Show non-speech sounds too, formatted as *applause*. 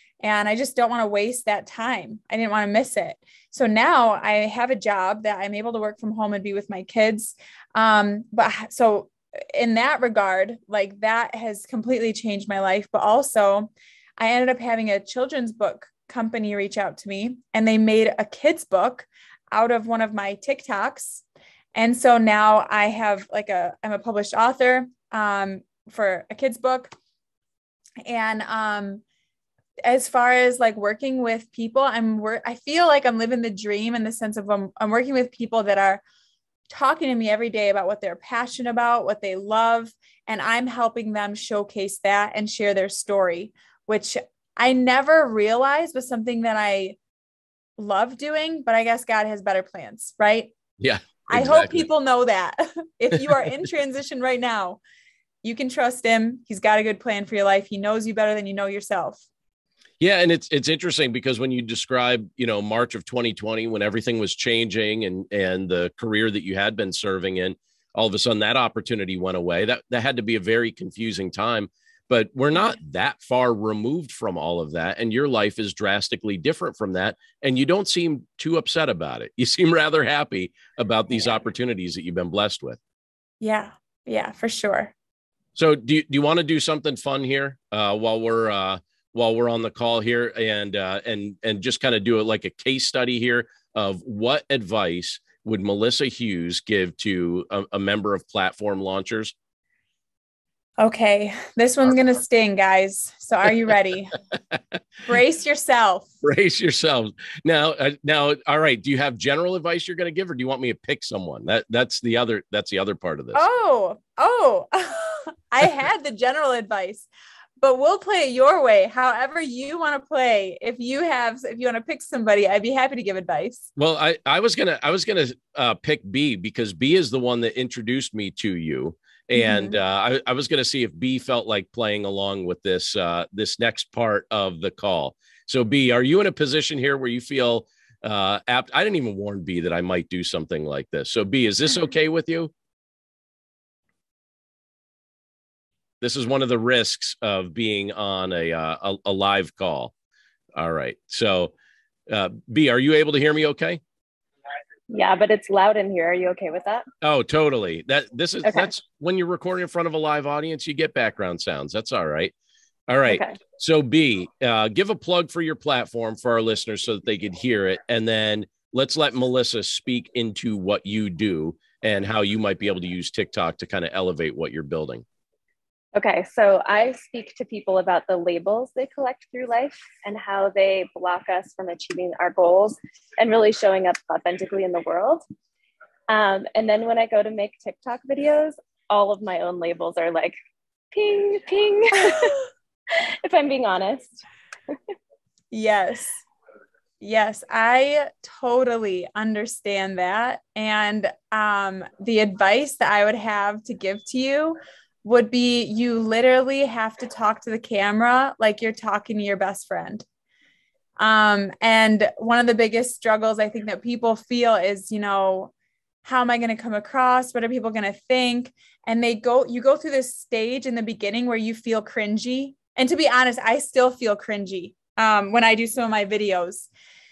and i just don't want to waste that time. I didn't want to miss it. So now i have a job that i'm able to work from home and be with my kids um but so in that regard like that has completely changed my life but also i ended up having a children's book company reach out to me and they made a kids book out of one of my tiktoks and so now i have like a i'm a published author um, for a kid's book. And um, as far as like working with people, I'm work. I feel like I'm living the dream in the sense of I'm, I'm working with people that are talking to me every day about what they're passionate about, what they love, and I'm helping them showcase that and share their story, which I never realized was something that I love doing, but I guess God has better plans, right? Yeah. Exactly. I hope people know that. *laughs* if you are in *laughs* transition right now, you can trust him. He's got a good plan for your life. He knows you better than you know yourself. Yeah, and it's it's interesting because when you describe, you know, March of 2020 when everything was changing and and the career that you had been serving in, all of a sudden that opportunity went away. That that had to be a very confusing time. But we're not that far removed from all of that. And your life is drastically different from that. And you don't seem too upset about it. *laughs* You seem rather happy about these opportunities that you've been blessed with. Yeah. Yeah, for sure. So do you, do you want to do something fun here uh, while we're uh, while we're on the call here and uh, and and just kind of do it like a case study here of what advice would Melissa Hughes give to a, a member of platform launchers? Okay, this one's going to sting, guys. So are you ready? *laughs* Brace yourself. Brace yourselves. Now, uh, now, all right. Do you have general advice you're going to give, or do you want me to pick someone? That that's the other that's the other part of this. Oh, oh, *laughs* I had the general advice but we'll play it your way however you want to play if you have if you want to pick somebody i'd be happy to give advice well i i was gonna i was gonna uh, pick b because b is the one that introduced me to you and mm-hmm. uh, I, I was gonna see if b felt like playing along with this uh, this next part of the call so b are you in a position here where you feel uh, apt i didn't even warn b that i might do something like this so b is this okay with you This is one of the risks of being on a uh, a, a, live call. All right. So, uh, B, are you able to hear me? Okay. Yeah, but it's loud in here. Are you okay with that? Oh, totally. That this is okay. that's when you're recording in front of a live audience, you get background sounds. That's all right. All right. Okay. So B, uh, give a plug for your platform for our listeners so that they could hear it, and then let's let Melissa speak into what you do and how you might be able to use TikTok to kind of elevate what you're building. Okay, so I speak to people about the labels they collect through life and how they block us from achieving our goals and really showing up authentically in the world. Um, and then when I go to make TikTok videos, all of my own labels are like ping, ping, *laughs* if I'm being honest. yes. Yes, I totally understand that. And um, the advice that I would have to give to you would be you literally have to talk to the camera like you're talking to your best friend. Um, and one of the biggest struggles I think that people feel is, you know, how am I going to come across? What are people going to think? And they go, you go through this stage in the beginning where you feel cringy. And to be honest, I still feel cringy um, when I do some of my videos.